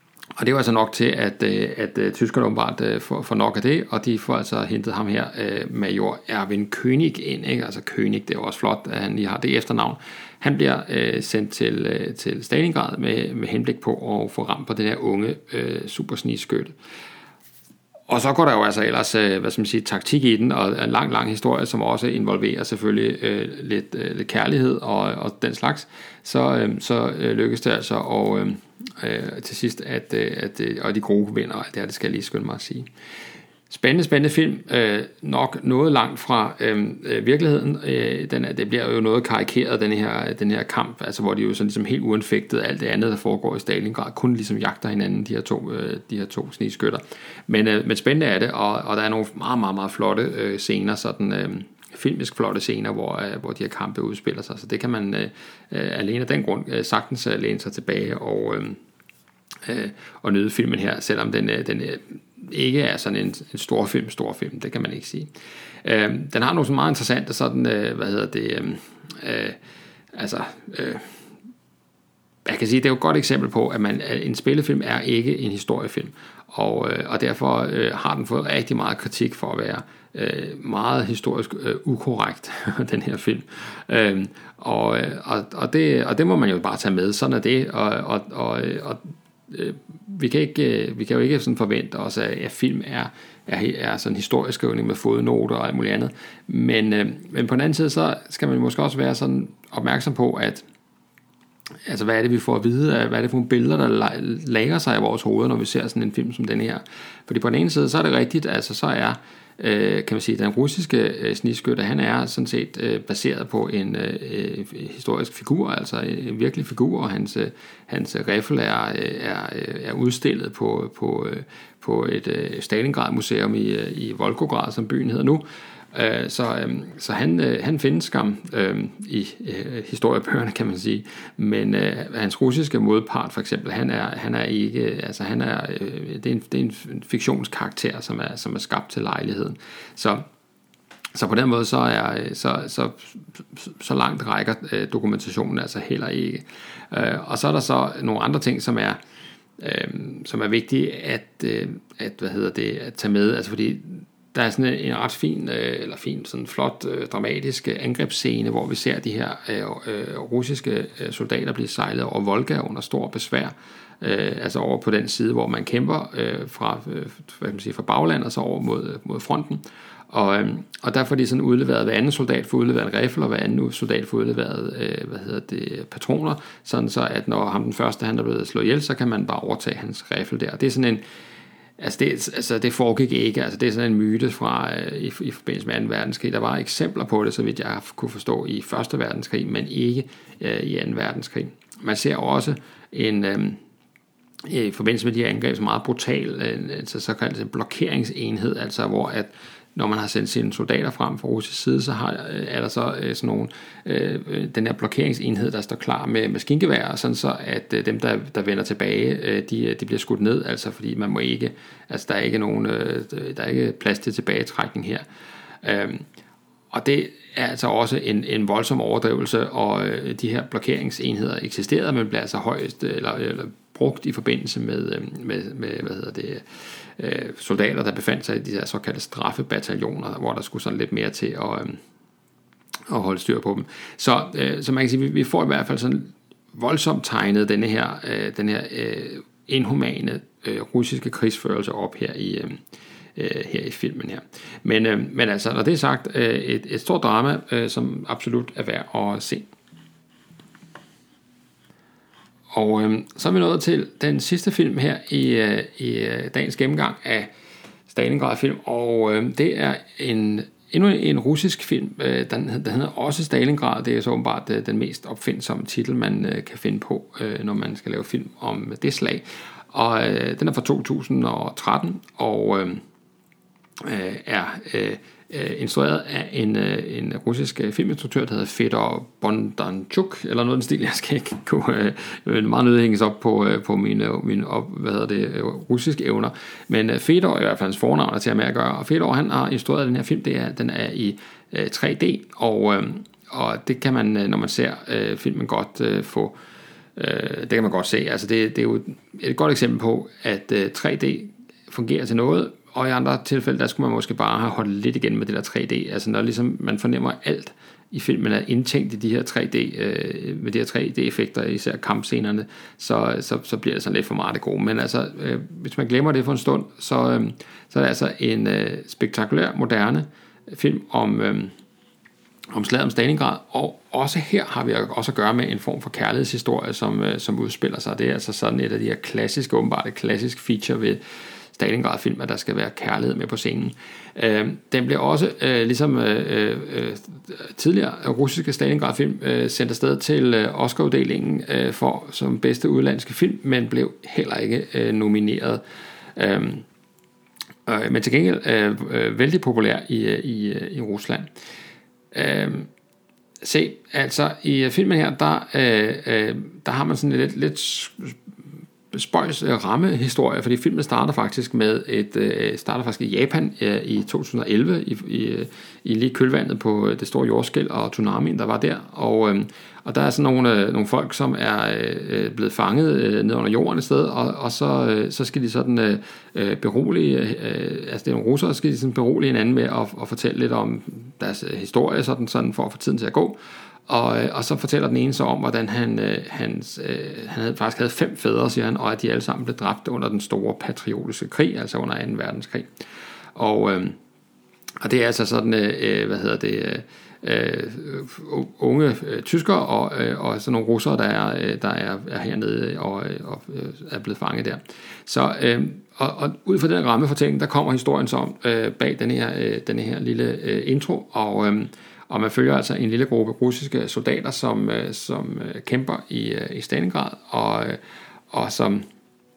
og det var altså nok til, at, øh, at, at tyskerne åbenbart øh, får, får nok af det, og de får altså hentet ham her, major Erwin König ind. Ikke? Altså König, det er også flot, at han lige har det efternavn. Han bliver øh, sendt til, øh, til Stalingrad med, med henblik på at få ramt på den her unge øh, supersnigskytte. Og så går der jo altså ellers, øh, hvad skal man sige, taktik i den, og en lang, lang historie, som også involverer selvfølgelig øh, lidt, øh, lidt kærlighed og, og den slags. Så, øh, så øh, lykkes det altså og, øhm, øh, til sidst, at, øh, at øh, og de gode vinder, det her, det skal jeg lige skynde mig at sige. Spændende, spændende film. Øh, nok noget langt fra øh, øh virkeligheden. Øh, den det bliver jo noget karikeret, den her, den her kamp, altså hvor de jo sådan ligesom helt uanfægtet alt det andet, der foregår i Stalingrad, kun ligesom jagter hinanden, de her to, øh, de her to snigskytter. Men, øh, men spændende er det, og, og der er nogle meget, meget, meget flotte øh, scener, sådan øh, filmisk flotte scener, hvor, øh, hvor de her kampe udspiller sig. Så det kan man øh, øh, alene af den grund øh, sagtens øh, læne sig tilbage og, øh, øh, og nyde filmen her, selvom den, øh, den øh, ikke er sådan en, en stor film, stor film, det kan man ikke sige. Øh, den har nogle så meget interessante sådan, øh, hvad hedder det, øh, øh, altså, øh, jeg kan sige, det er jo et godt eksempel på, at man, at en spillefilm er ikke en historiefilm, og, øh, og derfor øh, har den fået rigtig meget kritik for at være øh, meget historisk øh, ukorrekt, den her film. Øhm, øh, og, og, og, det, og det må man jo bare tage med, sådan er det, og, og, og, og øh, vi, kan ikke, øh, vi kan jo ikke sådan forvente os, at, at film er, er, er sådan historieskrivning med fodnoter og alt muligt andet. Men, øh, men på den anden side, så skal man måske også være sådan opmærksom på, at altså hvad er det, vi får at vide, hvad er det for nogle billeder, der lager sig i vores hoveder, når vi ser sådan en film som den her. Fordi på den ene side, så er det rigtigt, altså så er øh, kan man sige, den russiske øh, snigskytte, han er sådan set øh, baseret på en øh, historisk figur, altså en virkelig figur, og hans, øh, hans riffel er, øh, er, øh, er udstillet på, på, øh, på et øh, Stalingrad-museum i, i Volgograd, som byen hedder nu, Øh, så, øh, så han, øh, han findes skam øh, i øh, historiebøgerne, kan man sige. Men øh, hans russiske modpart, for eksempel, han er, han er ikke, øh, altså han er, øh, det, er en, det er en fiktionskarakter, som er, som er skabt til lejligheden. Så så på den måde så er så, så, så langt rækker øh, dokumentationen altså heller ikke. Øh, og så er der så nogle andre ting, som er øh, som er vigtige at, øh, at hvad hedder det at tage med, altså fordi der er sådan en, ret fin, øh, eller fin, sådan flot, øh, dramatisk angrebsscene, hvor vi ser de her øh, øh russiske soldater blive sejlet over Volga under stor besvær, øh, altså over på den side, hvor man kæmper øh, fra, øh, hvad kan man sige, fra baglandet og så over mod, mod fronten. Og, øh, og der får de sådan udleveret, hver anden soldat får udleveret en rifle, og hver anden soldat får udleveret øh, hvad hedder det, patroner, sådan så at når ham den første han er blevet slået ihjel, så kan man bare overtage hans rifle der. Det er sådan en, altså det, altså det foregik ikke, altså det er sådan en myte fra øh, i, i forbindelse med 2. verdenskrig. Der var eksempler på det, så vidt jeg kunne forstå, i 1. verdenskrig, men ikke øh, i 2. verdenskrig. Man ser også en... Øh, i forbindelse med de her angreb, så meget brutal, altså så såkaldt en blokeringsenhed, altså hvor at når man har sendt sine soldater frem fra russisk side, så har, øh, er der så øh, sådan nogle, øh, øh, den her blokeringsenhed, der står klar med maskingevær, sådan så at øh, dem, der, der vender tilbage, øh, de, de bliver skudt ned, altså fordi man må ikke, altså der er ikke nogen, øh, der er ikke plads til tilbagetrækning her. Øh, og det er altså også en, en voldsom overdrivelse, og øh, de her blokeringsenheder eksisterede, men blev altså højst, eller, eller brugt i forbindelse med, med, med hvad hedder det, øh, soldater, der befandt sig i de her såkaldte straffebataljoner, hvor der skulle sådan lidt mere til at, øh, at holde styr på dem. Så, øh, så man kan sige, vi, vi får i hvert fald sådan voldsomt tegnet denne her, øh, den her øh, inhumane øh, russiske krigsførelse op her i, øh, øh, her i filmen her. Men, øh, men altså, når det er sagt, øh, et, et stort drama, øh, som absolut er værd at se. Og øh, så er vi nået til den sidste film her i, øh, i øh, dagens gennemgang af Stalingrad-film, og øh, det er en endnu en russisk film, øh, den, den hedder også Stalingrad. Det er så åbenbart øh, den mest opfindsomme titel, man øh, kan finde på, øh, når man skal lave film om det slag. Og øh, den er fra 2013, og øhm, øh, er øh, øh, instrueret af en, øh, en russisk øh, filminstruktør, der hedder Fedor Bondanchuk, eller noget den stil, jeg skal ikke kunne øh, øh meget nødt hænges op på, øh, på mine, mine op, hvad hedder det, øh, russiske evner. Men øh, Fedor er i hvert fald hans fornavn, er til at med at gøre, og Fedor han har instrueret den her film, det er, den er i øh, 3D, og, øh, og det kan man, øh, når man ser øh, filmen godt øh, få, øh, det kan man godt se, altså det, det er jo et godt eksempel på, at øh, 3D fungerer til noget, og i andre tilfælde, der skulle man måske bare have holdt lidt igen med det der 3D. Altså når ligesom man fornemmer alt i filmen er indtænkt i de her 3D, øh, med de her 3D-effekter, især kampscenerne, så, så, så bliver det sådan lidt for meget det gode. Men altså, øh, hvis man glemmer det for en stund, så, øh, så er det altså en øh, spektakulær, moderne film om, øh, om slaget om Stalingrad, og også her har vi også at gøre med en form for kærlighedshistorie, som, øh, som udspiller sig. Det er altså sådan et af de her klassiske, åbenbart et klassisk feature ved, Stalingrad-film, at der skal være kærlighed med på scenen. Øh, den blev også, øh, ligesom øh, øh, tidligere russiske Stalingrad-film, øh, sendt afsted til øh, Oscar-uddelingen øh, for som bedste udlandske film, men blev heller ikke øh, nomineret. Øh, øh, men til gengæld øh, øh, vældig populær i, øh, i, øh, i Rusland. Øh, se, altså i øh, filmen her, der, øh, øh, der har man sådan lidt, lidt spøjs øh, rammehistorie, fordi filmen starter faktisk med et øh, starter faktisk i Japan øh, i 2011 i, i, i lige kølvandet på øh, det store jordskæl og tsunamien der var der. Og øh, og der er sådan nogle, øh, nogle folk som er øh, blevet fanget øh, ned under jorden et sted og, og så øh, så skal de sådan øh, øh berolige øh, altså det er nogle russere skal de sådan berolige hinanden med at, at fortælle lidt om deres øh, historie sådan sådan for at få tiden til at gå og, øh, og så fortæller den ene så om, hvordan han, øh, hans, øh, han havde, faktisk havde fem fædre, siger han, og at de alle sammen blev dræbt under den store patriotiske krig, altså under 2. verdenskrig. Og, øh, og det er altså sådan, øh, øh hvad hedder det, øh, øh unge øh, tyskere og, øh, og sådan nogle russere, der er, der er, er hernede og, og er blevet fanget der. Så øh, og, og ud fra den rammefortælling, der kommer historien så om øh, bag den her, øh, den her lille øh, intro, og øh, og man følger altså en lille gruppe russiske soldater, som, øh, som øh, kæmper i, øh, i Stalingrad, og, og som